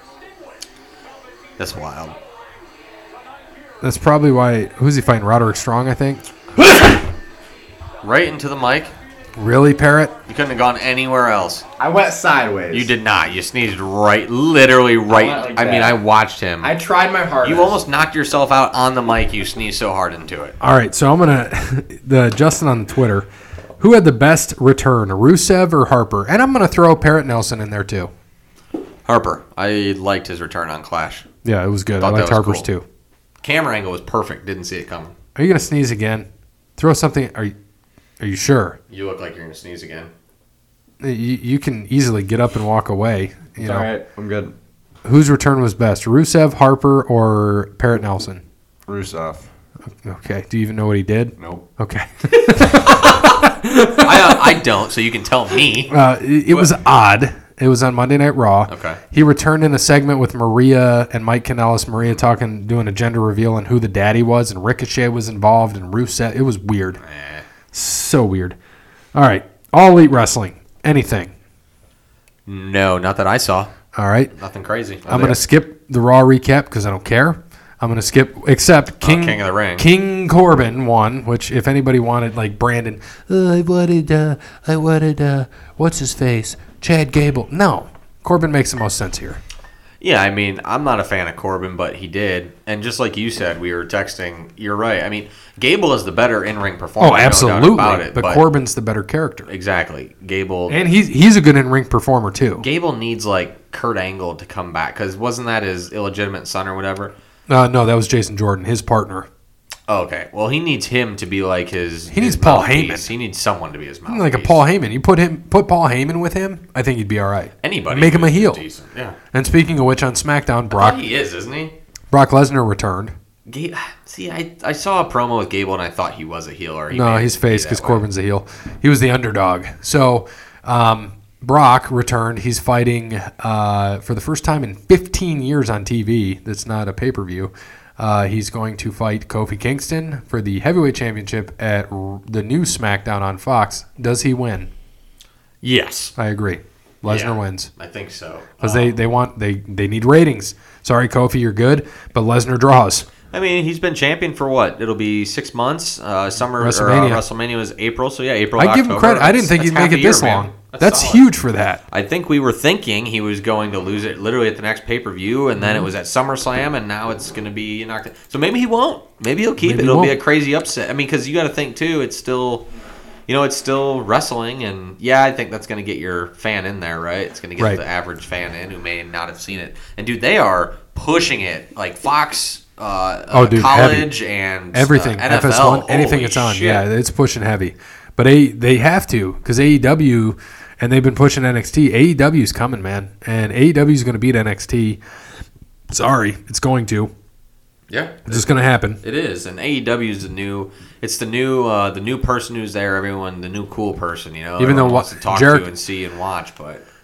That's wild. That's probably why. Who's he fighting? Roderick Strong, I think. Right into the mic. Really, Parrot? You couldn't have gone anywhere else. I went sideways. You did not. You sneezed right, literally right. I, went like mean, that. I watched him. I tried my hardest. you almost knocked yourself out on the mic. You sneezed so hard into it. All right, so I'm gonna the Justin on Twitter. Who had the best return, Rusev or Harper? And I'm gonna throw Parrot Nelson in there too. Harper, I liked his return on Clash. Yeah, it was good. I, Thought that liked was Harper's cool. too. Camera angle was perfect. Didn't see it coming. Are you gonna sneeze again? Throw something. Are you? Are you sure? You look like you're gonna sneeze again. You, you can easily get up and walk away. You It's know all right. I'm good. whose return was best, Rusev, Harper, or Parrot Nelson? Rusev. Okay. Do you even know what he did? Nope. Okay. I, uh, I don't, so you can tell me. Uh, it, it was odd. It was on Monday Night Raw. Okay. He returned in a segment with Maria and Mike Kanellis. Maria talking, doing a gender reveal and who the daddy was, and Ricochet was involved, and Rusev. It was weird. So weird. All right. All Elite Wrestling. Anything. No, not that I saw. All right. Nothing crazy. I'm going to skip the Raw recap because I don't care. I'm going to skip, except King, Oh, King of the Ring. King Corbin won, which if anybody wanted, like Brandon, "Uh, I wanted, uh, I wanted, uh, what's his face, Chad Gable. No, Corbin makes the most sense here. Yeah, I mean, I'm not a fan of Corbin, but he did. And just like you said, we were texting. You're right. I mean, Gable is the better in-ring performer. Oh, no doubt absolutely. about it. but, But, Corbin's the better character, exactly, Gable. and he's he's a good in ring performer too. Gable needs like Kurt Angle to come back because wasn't that his illegitimate son or whatever? Uh, no, that was Jason Jordan, his partner. Oh, okay, well he needs him to be like his. He needs Paul Heyman. He needs someone to be his mouthpiece. Like a Paul Heyman, you put him put Paul Heyman with him, I think he'd be all right. Anybody. make him a who's heel. Decent. Yeah. And speaking of which, on SmackDown, Brock. Brock he is, isn't he? Brock Lesnar returned. Ga- See, I, I saw a promo with Gable and I thought he was a heel or he No, made he's it be face that because way. Corbin's a heel. He was the underdog. So um, Brock returned. He's fighting uh, for the first time in 15 years on TV. That's not a pay per view. Uh, he's going to fight Kofi Kingston for the heavyweight championship at r- the new SmackDown on Fox. Does he win? Yes, I agree. Lesnar Yeah. wins I think so. because they, they want they they need ratings. Sorry, Kofi, you're good, but Lesnar draws. I mean, he's been champion for what? It'll be six months. Uh, summer WrestleMania. Or, uh, WrestleMania was April, so yeah, April. I give him October. credit. I didn't That's- think he'd that's half make it a year, this man. long. That's, solid. huge for that. I think we were thinking he was going to lose it literally at the next pay per view, and Mm-hmm. then it was at SummerSlam, and now it's going to be knocked. So maybe he won't. Maybe he'll keep Maybe it. he It'll be a won't. crazy upset. I mean, because you got to think too. It's still, you know, it's still wrestling, and yeah, I think that's going to get your fan in there, right? It's going to get Right. the average fan in who may not have seen it. And dude, they are pushing it like Fox, uh, Oh, uh, dude, heavy. college, and everything uh, NFL, FS1 anything Holy it's on shit. yeah it's pushing heavy but a they have to because AEW and they've been pushing NXT AEW's E coming man and E AEW's going to beat NXT sorry it's going to yeah. it's just going to happen It is, and AEW is the new. It's the new, uh, the new person who's there. Everyone, the new cool person, you know. Even though Everyone wants wa- to talk Jericho- to and see and watch, but